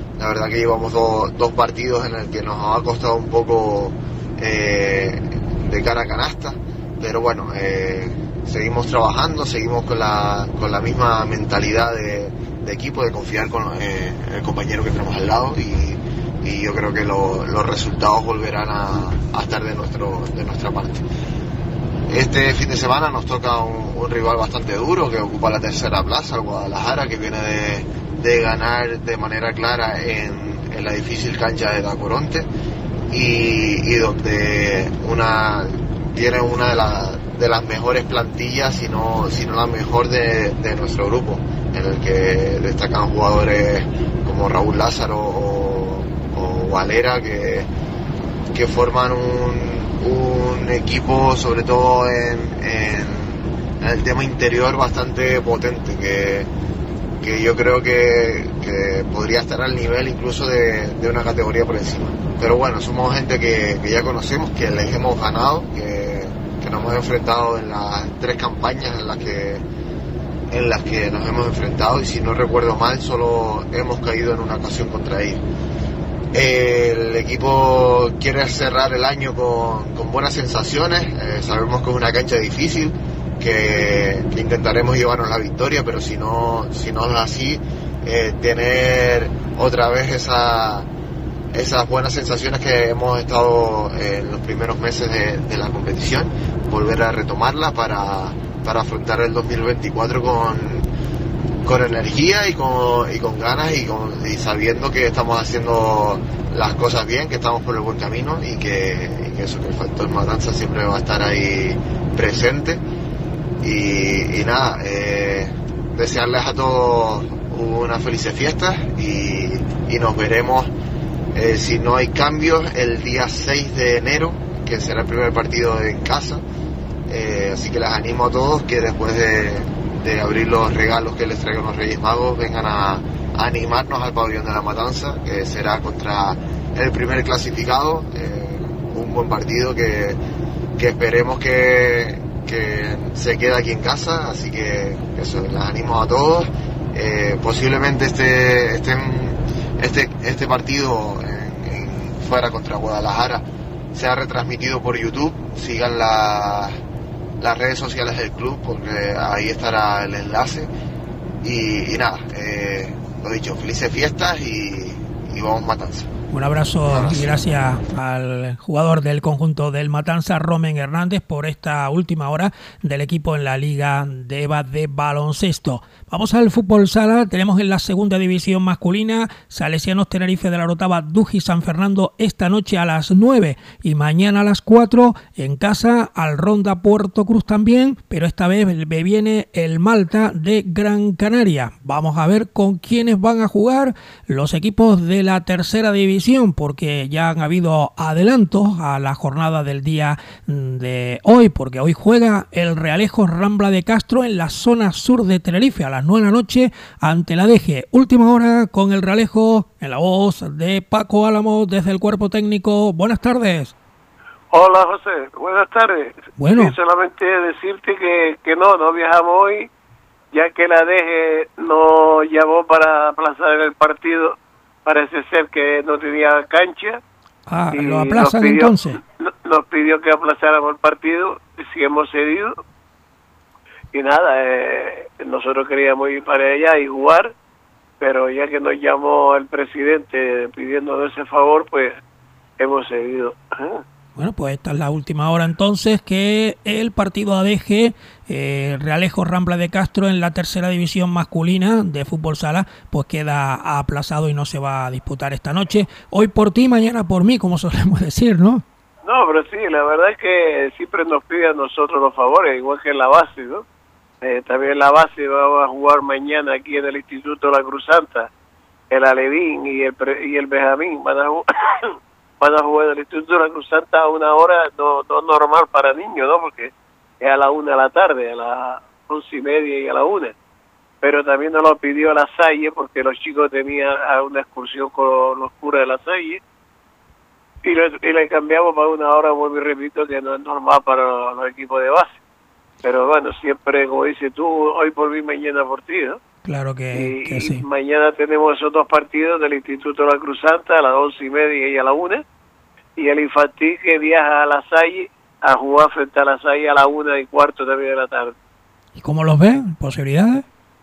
La verdad que llevamos dos partidos en el que nos ha costado un poco eh, de cara a canasta pero bueno eh, seguimos trabajando seguimos con la, con la misma mentalidad de, equipo de confiar con eh, el compañero que tenemos al lado y, y yo creo que los resultados volverán a, estar de nuestro de nuestra parte. Este fin de semana nos toca un, rival bastante duro que ocupa la tercera plaza, el Guadalajara, que viene de, ganar de manera clara en, la difícil cancha de Tacoronte y, donde una tiene una de, de, las mejores plantillas, si no, la mejor de, nuestro grupo, en el que destacan jugadores como Raúl Lázaro o, Valera que, que forman un, equipo, sobre todo en, en, el tema interior, bastante potente, que, que yo creo que, que, podría estar al nivel incluso de, de, una categoría por encima. Pero bueno, somos gente que, que ya conocemos, que les hemos ganado, que, hemos enfrentado en las tres campañas en las que en las que nos hemos enfrentado y si no recuerdo mal solo hemos caído en una ocasión contra ellos. El equipo quiere cerrar el año con, buenas sensaciones. Eh, sabemos que es una cancha difícil, que, intentaremos llevarnos la victoria, pero si no, si no es así, eh, tener otra vez esa, esas buenas sensaciones que hemos estado en los primeros meses de, la competición, volver a retomarla para, para afrontar el 2024 con, con energía y con, y con ganas y, con, y sabiendo que estamos haciendo las cosas bien, que estamos por el buen camino y que, eso, que el factor matanza siempre va a estar ahí presente. Y, nada, eh, desearles a todos una feliz fiesta y, nos veremos, eh, si no hay cambios, el día 6 de enero, que será el primer partido en casa. Eh, así que les animo a todos que después de, de abrir los regalos que les traigan los Reyes Magos, vengan a, animarnos al pabellón de la Matanza, que será contra el primer clasificado, eh, un buen partido que, esperemos que, se quede aquí en casa, así que eso, les animo a todos. Eh, posiblemente este, este, este, este partido fuera contra Guadalajara sea retransmitido por YouTube, sigan la las redes sociales del club, porque ahí estará el enlace. Y, nada, eh, lo dicho, felices fiestas y, vamos Matanza. Un abrazo y gracias al jugador del conjunto del Matanza, Romen Hernández, por esta última hora del equipo en la Liga de EVA de baloncesto. Vamos al fútbol sala. Tenemos en la segunda división masculina Salesianos Tenerife de la Rotava, Duji San Fernando esta noche a las 9 y mañana a las 4 en casa al Ronda Puerto Cruz también, pero esta vez me viene el Malta de Gran Canaria. Vamos a ver con quiénes van a jugar los equipos de la tercera división, porque ya han habido adelantos a la jornada del día de hoy, porque hoy juega el Realejo Rambla de Castro en la zona sur de Tenerife a las 9 de la noche ante la DG. Última hora con el Realejo en la voz de Paco Álamo desde el cuerpo técnico. Buenas tardes. Hola José, buenas tardes. Bueno. solamente decirte que, que no, no viajamos hoy, ya que la DG nos llamó para aplazar el partido. Parece ser que no tenía cancha. Ah, y lo aplazan nos pidió- entonces. no- Nos pidió que aplazáramos el partido, sí hemos cedido. Y nada, eh, nosotros queríamos ir para allá y jugar, pero ya que nos llamó el presidente pidiéndonos ese favor, pues hemos cedido. Ajá. Bueno, pues esta es la última hora entonces que el partido ADG, eh, Realejo Rambla de Castro en la tercera división masculina de fútbol sala, pues queda aplazado y no se va a disputar esta noche. Hoy por ti, mañana por mí, como solemos decir, ¿no? No, pero sí, la verdad es que siempre nos pide a nosotros los favores, igual que en la base, ¿no? Eh, también la base vamos a jugar mañana aquí en el Instituto La Cruz Santa, el Alevín y el, y el Benjamín van a, ju- van a jugar en el Instituto La Cruz Santa a una hora no, no normal para niños, ¿no? Porque es a la una de la tarde, a las once y media y a la una. Pero también nos lo pidió la Salle porque los chicos tenían a una excursión con los curas de la Salle y le, y le cambiamos para una hora, vuelvo y repito, que no es normal para los equipos de base. Pero bueno, siempre, como dices tú, hoy por mí, mañana por ti, ¿no? Claro que, Y, que y sí. mañana tenemos esos dos partidos del Instituto La Cruz Santa a las once y media y a la una. Y el infantil que viaja a la Salle a jugar frente a la Salle a la una y cuarto también de la tarde. ¿Y cómo los ven? ¿Posibilidades?